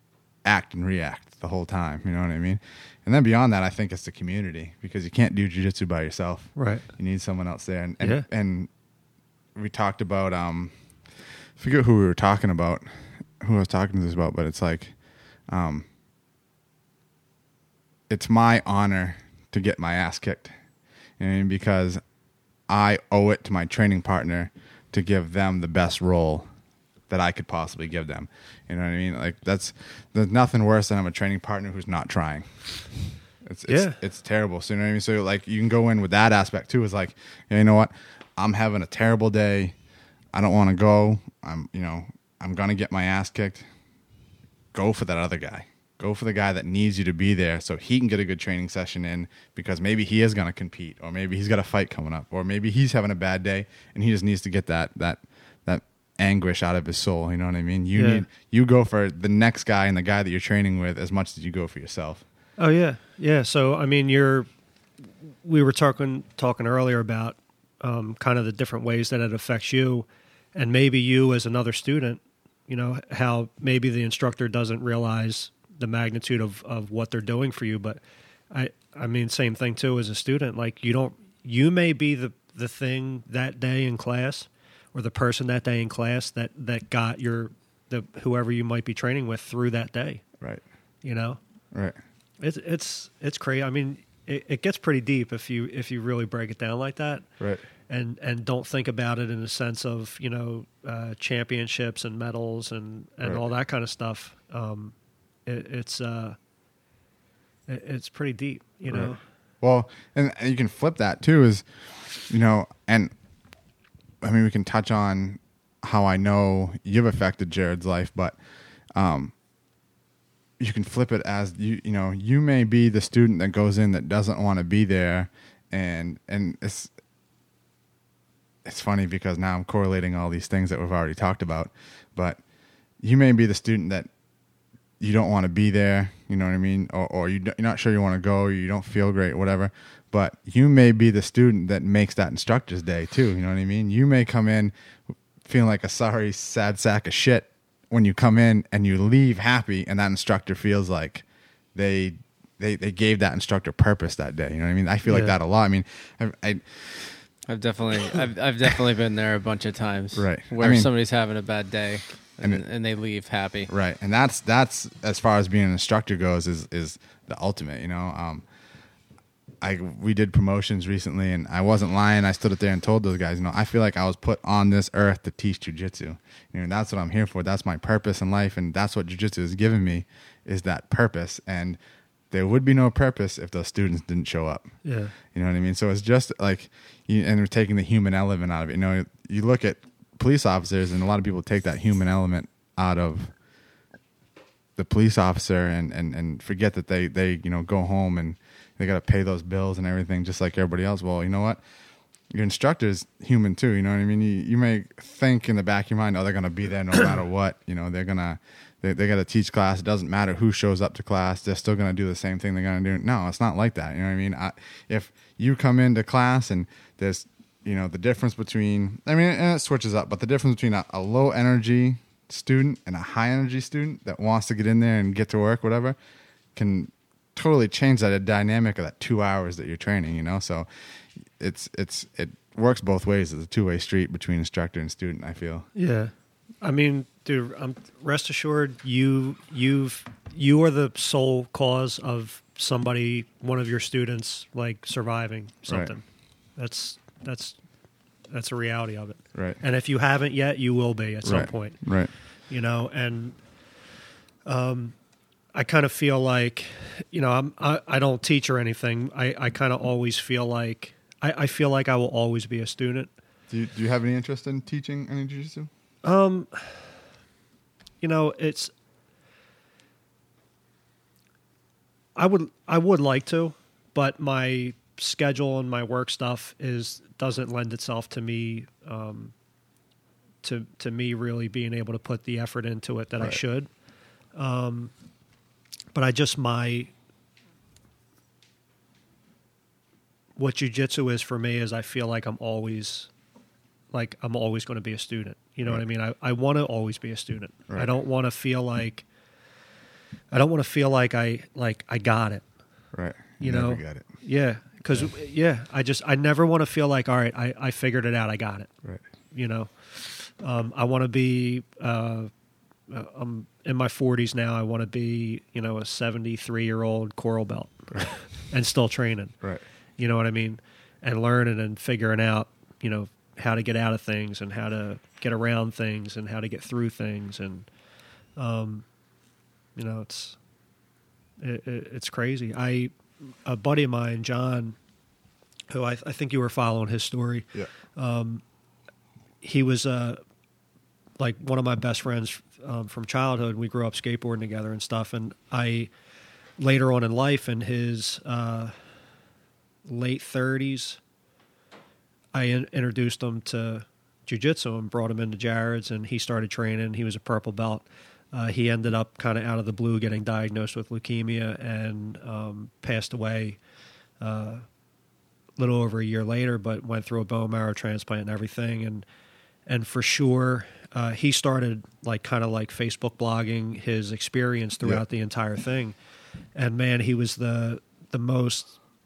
act and react the whole time. You know what I mean? And then beyond that, I think it's the community because you can't do jujitsu by yourself. Right. You need someone else there. And and, Yeah. and we talked about um, I forget who we were talking about, who I was talking to this about, but it's like, um, it's my honor to get my ass kicked, you know what I mean? because I owe it to my training partner to give them the best roll that I could possibly give them. You know what I mean? Like that's there's nothing worse than I'm a training partner who's not trying. It's it's, Yeah. it's terrible. So you know what I mean? So like you can go in with that aspect too. Is like, yeah, you know what? I'm having a terrible day. I don't want to go. I'm you know I'm gonna get my ass kicked. Go for that other guy. Go for the guy that needs you to be there so he can get a good training session in because maybe he is going to compete or maybe he's got a fight coming up or maybe he's having a bad day and he just needs to get that that that anguish out of his soul, you know what I mean? You Yeah. need you go for the next guy and the guy that you're training with as much as you go for yourself. Oh yeah, yeah. So I mean, you're we were talking talking earlier about um, kind of the different ways that it affects you, and maybe you as another student, you know, how maybe the instructor doesn't realize the magnitude of, of what they're doing for you. But I I mean, same thing too as a student. Like you don't you may be the the thing that day in class, or the person that day in class that that got your the whoever you might be training with through that day. Right. You know, Right. it's it's it's crazy. I mean, it, it gets pretty deep if you if you really break it down like that, Right. and and don't think about it in the sense of you know uh, championships and medals and and Right. all that kind of stuff. Um, it, it's uh, it, it's pretty deep, you know. Well, and, and you can flip that too. Is you know, and I mean, we can touch on how I know you've affected Jared's life, but um, you can flip it as you you know you may be the student that goes in that doesn't want to be there, and and it's it's funny because now I'm correlating all these things that we've already talked about, but you may be the student that you don't want to be there, you know what I mean, or, or you, you're not sure you want to go, or you don't feel great, whatever. But you may be the student that makes that instructor's day too. You know what I mean? You may come in feeling like a sorry, sad sack of shit when you come in, and you leave happy, and that instructor feels like they they they gave that instructor purpose that day. You know what I mean? I feel like that a lot. I mean, I, I I've definitely, I've, I've definitely been there a bunch of times. Right. I Where mean- somebody's having a bad day and, And and, they leave happy. Right, and that's that's as far as being an instructor goes is is the ultimate. You know, um, I we did promotions recently, and I wasn't lying. I stood up there and told those guys, you know, I feel like I was put on this earth to teach jujitsu. You know, that's what I'm here for. That's my purpose in life, and that's what jujitsu has given me is that purpose. And there would be no purpose if those students didn't show up. Yeah, You know what I mean? So it's just like, you, and we're taking the human element out of it. You know, you look at police officers, and a lot of people take that human element out of the police officer and, and, and forget that they, they, you know, go home and they got to pay those bills and everything just like everybody else. Well, you know what? Your instructor is human too. You know what I mean? You, you may think in the back of your mind, oh, they're going to be there no matter what. You know, they're going to, they, they got to teach class. It doesn't matter who shows up to class. They're still going to do the same thing they're going to do. No, it's not like that. You know what I mean? I, if you come into class and there's, you know, the difference between, I mean, and it switches up, but the difference between a, a low energy student and a high energy student that wants to get in there and get to work, whatever, can totally change that dynamic of that two hours that you're training, you know? So it's, it's, it works both ways. It's a two way street between instructor and student, I feel. yeah. I mean, dude, I'm rest assured you you've you are the sole cause of somebody, one of your students, like surviving something. That's that's that's a reality of it. Right. And if you haven't yet, you will be at some right. point. Right. you know and um i kind of feel like you know I'm, I, I don't teach or anything i, I kind of always feel like I, I feel like i will always be a student Do you, do you have any interest in teaching any jiu-jitsu? um you know it's i would i would like to but my schedule and my work stuff is doesn't lend itself to me um to to me really being able to put the effort into it that I should. Um, but I just my what jujitsu is for me is I feel like I'm always like I'm always going to be a student. You know what I mean? I, I want to always be a student. I don't want to feel like I don't want to feel like I like I got it. Right. You never know? got it. Yeah, because yeah, I just I never want to feel like all right, I I figured it out, I got it. Right. You know, um, I want to be. Uh, uh, I'm in my 40s now. I want to be, you know, a 73 year old coral belt, and still training. Right. You know what I mean? And learning and figuring out, you know, how to get out of things and how to get around things and how to get through things and, um, you know, it's it, it, it's crazy. I a buddy of mine, John, who I, I think you were following his story Yeah. he was uh, like one of my best friends um, from childhood. We grew up skateboarding together and stuff. And I later on in life, in his uh, late thirties, I in- introduced him to jujitsu and brought him into Jared's, and he started training. He was a purple belt. Uh, he ended up kind of out of the blue getting diagnosed with leukemia and um, passed away uh, a little over a year later, but went through a bone marrow transplant and everything. And and for sure, uh, he started like kind of like Facebook blogging his experience throughout Yeah. the entire thing. And man, he was the the most